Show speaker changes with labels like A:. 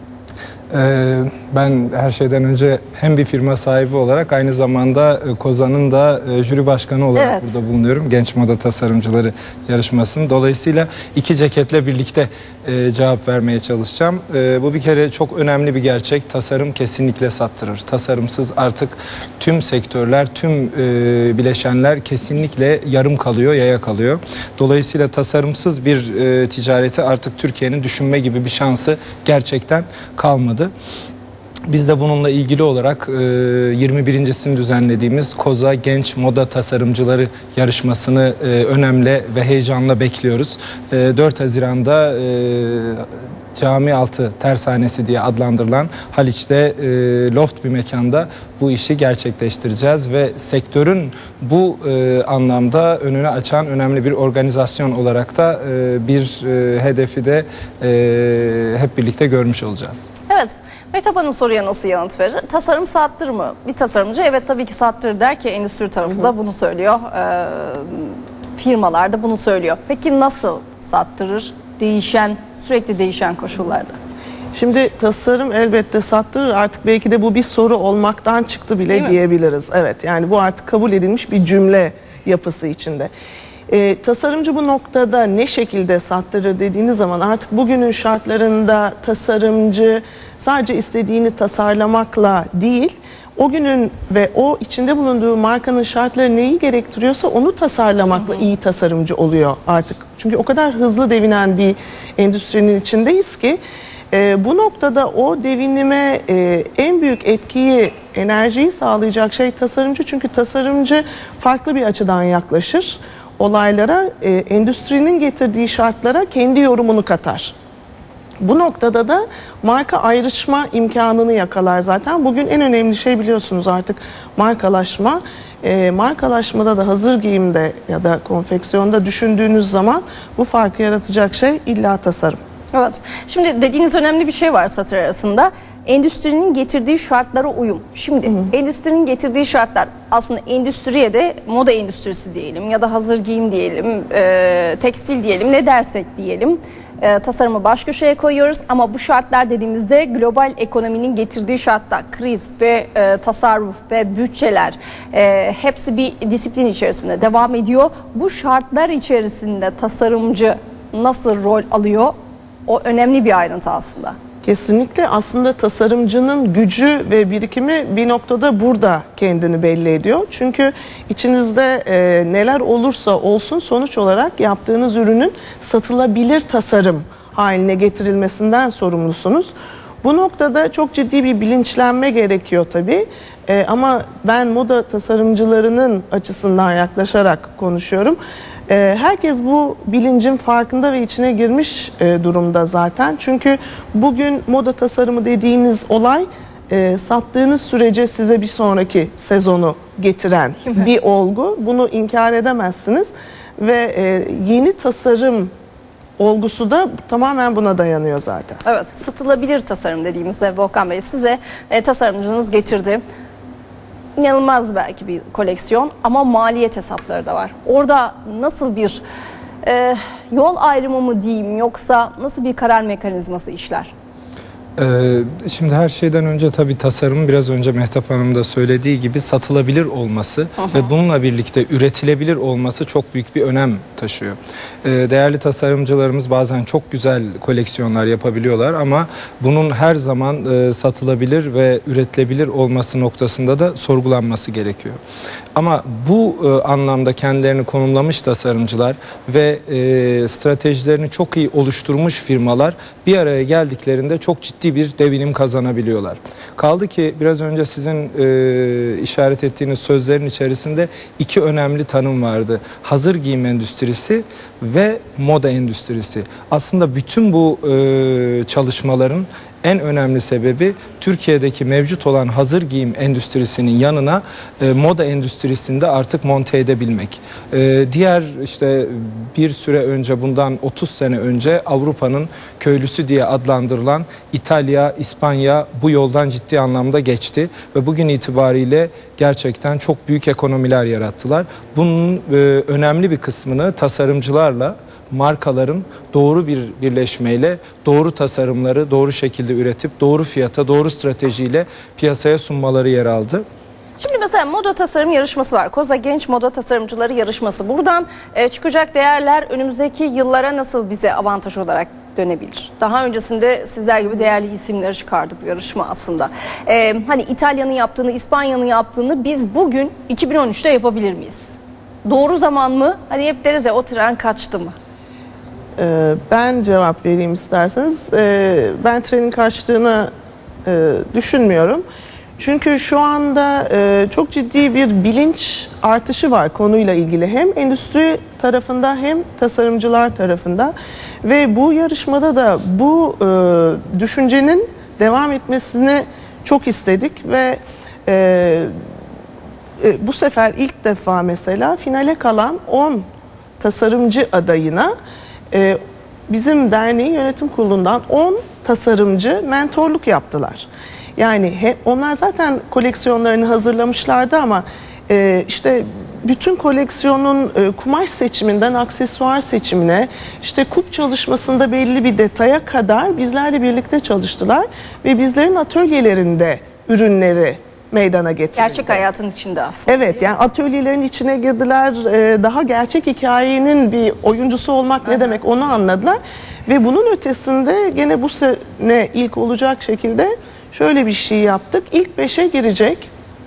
A: Ee, ben her şeyden önce hem bir firma sahibi olarak aynı zamanda e, Kozan'ın da e, jüri başkanı olarak
B: Evet.
A: burada bulunuyorum. Genç Moda Tasarımcıları yarışmasının. Dolayısıyla iki ceketle birlikte e, cevap vermeye çalışacağım. Bu bir kere çok önemli bir gerçek. Tasarım kesinlikle sattırır. Tasarımsız artık tüm sektörler, tüm bileşenler kesinlikle yarım kalıyor, yaya kalıyor. Dolayısıyla tasarımsız bir ticareti artık Türkiye'nin düşünme gibi bir şansı gerçekten kalmadı. Biz de bununla ilgili olarak e, 21.sini düzenlediğimiz Koza Genç Moda Tasarımcıları yarışmasını e, önemli ve heyecanla bekliyoruz. E, 4 Haziran'da e, Cami Altı Tersanesi diye adlandırılan Haliç'te e, loft bir mekanda bu işi gerçekleştireceğiz ve sektörün bu e, anlamda önünü açan önemli bir organizasyon olarak da e, bir e, hedefi de e, hep birlikte görmüş olacağız.
B: Evet. Mehtap Hanım soruya nasıl yanıt verir? Tasarım sattır mı? Bir tasarımcı evet tabii ki sattır der ki endüstri tarafı da bunu söylüyor. Ee, firmalar da bunu söylüyor. Peki nasıl sattırır? Değişen, sürekli değişen koşullarda.
C: Şimdi tasarım elbette sattırır. Artık belki de bu bir soru olmaktan çıktı
B: Değil
C: bile
B: mi?
C: diyebiliriz. Evet yani bu artık kabul edilmiş bir cümle yapısı içinde. Ee, tasarımcı bu noktada ne şekilde sattırır dediğiniz zaman artık bugünün şartlarında tasarımcı sadece istediğini tasarlamakla değil, o günün ve o içinde bulunduğu markanın şartları neyi gerektiriyorsa onu tasarlamakla iyi tasarımcı oluyor artık. Çünkü o kadar hızlı devinen bir endüstrinin içindeyiz ki e, bu noktada o devinime e, en büyük etkiyi, enerjiyi sağlayacak şey tasarımcı. Çünkü tasarımcı farklı bir açıdan yaklaşır olaylara, e, endüstrinin getirdiği şartlara kendi yorumunu katar. Bu noktada da marka ayrışma imkanını yakalar zaten. Bugün en önemli şey biliyorsunuz artık markalaşma. E, markalaşmada da hazır giyimde ya da konfeksiyonda düşündüğünüz zaman bu farkı yaratacak şey illa tasarım.
B: Evet. Şimdi dediğiniz önemli bir şey var satır arasında. Endüstrinin getirdiği şartlara uyum. Şimdi endüstrinin getirdiği şartlar aslında endüstriye de moda endüstrisi diyelim ya da hazır giyim diyelim, e, tekstil diyelim ne dersek diyelim. E, tasarımı baş köşeye koyuyoruz ama bu şartlar dediğimizde global ekonominin getirdiği şartlar, kriz ve e, tasarruf ve bütçeler e, hepsi bir disiplin içerisinde devam ediyor. Bu şartlar içerisinde tasarımcı nasıl rol alıyor? O önemli bir ayrıntı aslında.
C: Kesinlikle aslında tasarımcının gücü ve birikimi bir noktada burada kendini belli ediyor. Çünkü içinizde e, neler olursa olsun sonuç olarak yaptığınız ürünün satılabilir tasarım haline getirilmesinden sorumlusunuz. Bu noktada çok ciddi bir bilinçlenme gerekiyor tabii. E, ama ben moda tasarımcılarının açısından yaklaşarak konuşuyorum. E, herkes bu bilincin farkında ve içine girmiş e, durumda zaten. Çünkü bugün moda tasarımı dediğiniz olay e, sattığınız sürece size bir sonraki sezonu getiren bir olgu. Bunu inkar edemezsiniz ve e, yeni tasarım olgusu da tamamen buna dayanıyor zaten.
B: Evet, satılabilir tasarım dediğimizde Volkan Bey size e, tasarımcınız getirdi. İnanılmaz belki bir koleksiyon ama maliyet hesapları da var. Orada nasıl bir e, yol ayrımı mı diyeyim yoksa nasıl bir karar mekanizması işler?
A: Ee, şimdi her şeyden önce tabii tasarımın biraz önce Mehtap Hanım da söylediği gibi satılabilir olması ve bununla birlikte üretilebilir olması çok büyük bir önem taşıyor. Ee, değerli tasarımcılarımız bazen çok güzel koleksiyonlar yapabiliyorlar ama bunun her zaman e, satılabilir ve üretilebilir olması noktasında da sorgulanması gerekiyor. Ama bu e, anlamda kendilerini konumlamış tasarımcılar ve e, stratejilerini çok iyi oluşturmuş firmalar bir araya geldiklerinde çok ciddi bir devinim kazanabiliyorlar. Kaldı ki biraz önce sizin e, işaret ettiğiniz sözlerin içerisinde iki önemli tanım vardı. Hazır giyim endüstrisi ve moda endüstrisi. Aslında bütün bu e, çalışmaların en önemli sebebi Türkiye'deki mevcut olan hazır giyim endüstrisinin yanına e, moda endüstrisinde artık monte edebilmek. E, diğer işte bir süre önce bundan 30 sene önce Avrupa'nın köylüsü diye adlandırılan İtalya, İspanya bu yoldan ciddi anlamda geçti ve bugün itibariyle gerçekten çok büyük ekonomiler yarattılar. Bunun e, önemli bir kısmını tasarımcılarla markaların doğru bir birleşmeyle doğru tasarımları doğru şekilde üretip doğru fiyata doğru stratejiyle piyasaya sunmaları yer aldı.
B: Şimdi mesela moda tasarım yarışması var. Koza Genç Moda Tasarımcıları yarışması. Buradan e, çıkacak değerler önümüzdeki yıllara nasıl bize avantaj olarak dönebilir? Daha öncesinde sizler gibi değerli isimleri çıkardı bu yarışma aslında. E, hani İtalya'nın yaptığını, İspanya'nın yaptığını biz bugün 2013'te yapabilir miyiz? Doğru zaman mı? Hani hep deriz ya o tren kaçtı mı?
C: Ee, ben cevap vereyim isterseniz. Ee, ben trenin kaçtığını e, düşünmüyorum. Çünkü şu anda e, çok ciddi bir bilinç artışı var konuyla ilgili. Hem endüstri tarafında hem tasarımcılar tarafında. Ve bu yarışmada da bu e, düşüncenin devam etmesini çok istedik ve e, e, bu sefer ilk defa mesela finale kalan 10 tasarımcı adayına e, bizim derneğin yönetim kurulundan 10 tasarımcı mentorluk yaptılar. Yani he, onlar zaten koleksiyonlarını hazırlamışlardı ama e, işte bütün koleksiyonun e, kumaş seçiminden aksesuar seçimine, işte kup çalışmasında belli bir detaya kadar bizlerle birlikte çalıştılar ve bizlerin atölyelerinde ürünleri meydana getirdiler.
B: Gerçek hayatın içinde aslında.
C: Evet yani atölyelerin içine girdiler. Ee, Daha gerçek hikayenin bir oyuncusu olmak ne demek onu anladılar. Ve bunun ötesinde gene bu sene ilk olacak şekilde şöyle bir şey yaptık. İlk beşe girecek